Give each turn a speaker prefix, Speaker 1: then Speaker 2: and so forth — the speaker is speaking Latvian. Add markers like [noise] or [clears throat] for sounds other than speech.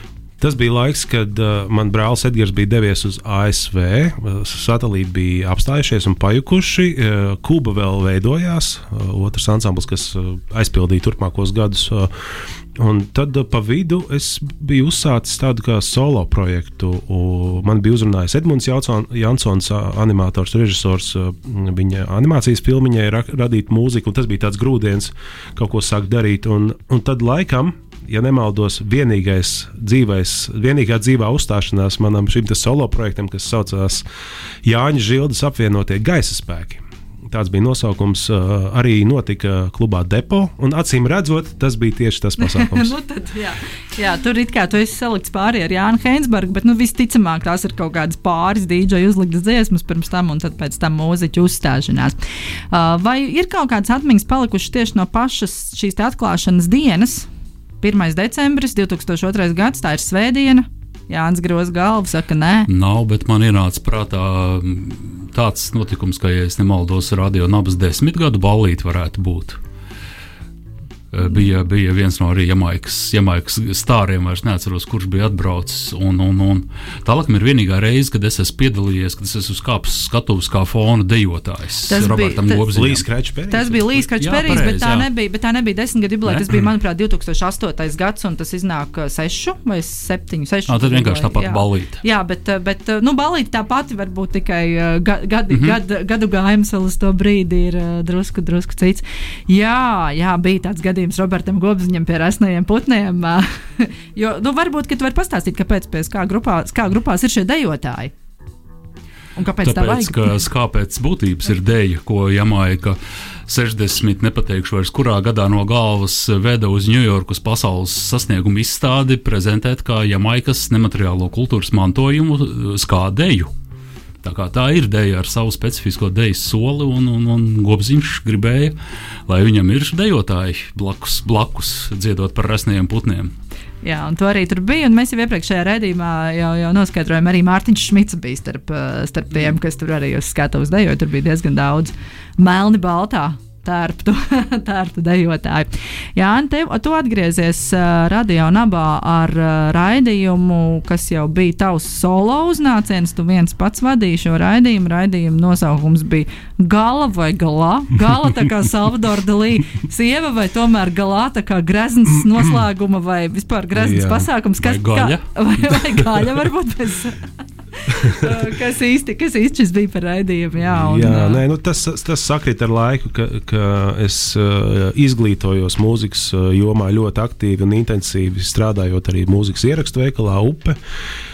Speaker 1: Tas bija laiks, kad uh, man brālis Edgars bija devies uz ASV. Satelīti bija apstājušies un pajukuši. Uh, Kuba vēl veidojās, uh, otrs ansamblis, kas uh, aizpildīja turpmākos gadus. Uh, Un tad uh, pa vidu es biju uzsācis tādu kā solo projektu. Man bija uzrunājis Edmunds Jansons, animators, režisors. Viņa animācijas filmiņai radīt mūziku, un tas bija tāds grūdienis kaut ko sākt darīt. Un, un tad laikam ja nemaldos, vienīgais dzīvais, vienīgā dzīvā uzstāšanās manam šim solo projektam, kas saucās Jāņa Žildes apvienotie gaisa spēki. Tāds bija nosaukums. Arī notika klubā Depo. Un acīm redzot, tas bija tieši tas [laughs] pasākums.
Speaker 2: nu tad, jā. jā, tur it kā tu esi salikts pāri ar Jānu Heinsbergu, bet nu, visticamāk tās ir kaut kādas pāris dīdžeju uzliktas dziesmas pirms tam, un pēc tam mūziķu uzstāšanās. Vai ir kaut kādas atmiņas palikušas tieši no pašas šīs atklāšanas dienas? 1. decembris 2002. gads, tā ir svētdiena. Jānis Grozs galva saka, nē.
Speaker 3: Nav, bet man ienāca prātā tāds notikums, ka, ja es nemaldos, radio nabas desmit gadu ballīti varētu būt. Eh, bija, bija viens no arī Jamaikas, Jamaikas stāriem, vairs neatceros, kurš bija atbraucis. Un, un, un tā laikam ir vienīgā reize, kad es esmu piedalījies, kad es esmu uzkāpis skatuves kā fona dejotājs. Tas bija
Speaker 1: Līs Kračs.
Speaker 2: Tas bija Līs Perijs, bet, tā nebija, bet tā nebija desmit gadu jubileja. Tas bija, manuprāt, 2008. gads, un tas iznāk uh, sešu vai septiņu. Sešu
Speaker 3: Nā, tad vienkārši tāpat balīt.
Speaker 2: Jā, bet, uh, bet nu, balīt tā pati var būt tikai gadi, gadi, mm -hmm. gad, gadu gājums vēl uz to brīdi ir drusku, drusku cits. Jā, jā, bija tāds gadījums gadījums Robertam Gobziņam pie resnajiem putniem. [laughs] jo, nu, varbūt, ka tu vari pastāstīt, kāpēc pēc kā, grupā, kā grupās ir šie dejotāji. Un kāpēc
Speaker 3: Tāpēc, tā vajag? Ka pēc būtības ir dēļa, ko Jamaika 60, nepateikšu vairs, kurā gadā no galvas veda uz Ņujorkas pasaules sasniegumu izstādi, prezentēt kā Jamaikas nemateriālo kultūras mantojumu skādēju. Tā, tā ir dēļa ar savu specifisko dēļu soli, un, un, un Gobziņš gribēja, lai viņam ir dejotāji blakus, blakus dziedot par resniem putniem.
Speaker 2: Jā, un to arī tur bija. Mēs jau iepriekšējā redzējumā jau, jau noskaidrojām, arī Mārtiņš Šmits bija starp, starp tiem, kas tur arī uz skatuves dejoja. Tur bija diezgan daudz melni baltā tērptu, [laughs] tērptu dejotāju. Jā, tev, tu atgriezies uh, radio nabā ar uh, raidījumu, kas jau bija tavs solo uznāciens. Tu viens pats vadīji šo raidījumu. Raidījuma nosaukums bija Gala vai Galā. Gala tā kā Salvador Dalī, sieva vai tomēr galā tā kā grezns [clears throat] noslēguma vai vispār grezns pasākums. Kas, vai gaļa? Kā, [laughs] vai, vai gaļa varbūt bez. [laughs] kas, īsti, kas īsti šis bija par raidījumu? Jā, un,
Speaker 1: jā nē, nu, tas, tas sakrit ar laiku, ka, ka es uh, izglītojos mūzikas jomā ļoti aktīvi un intensīvi strādājot arī mūzikas ierakstu veikalā Upe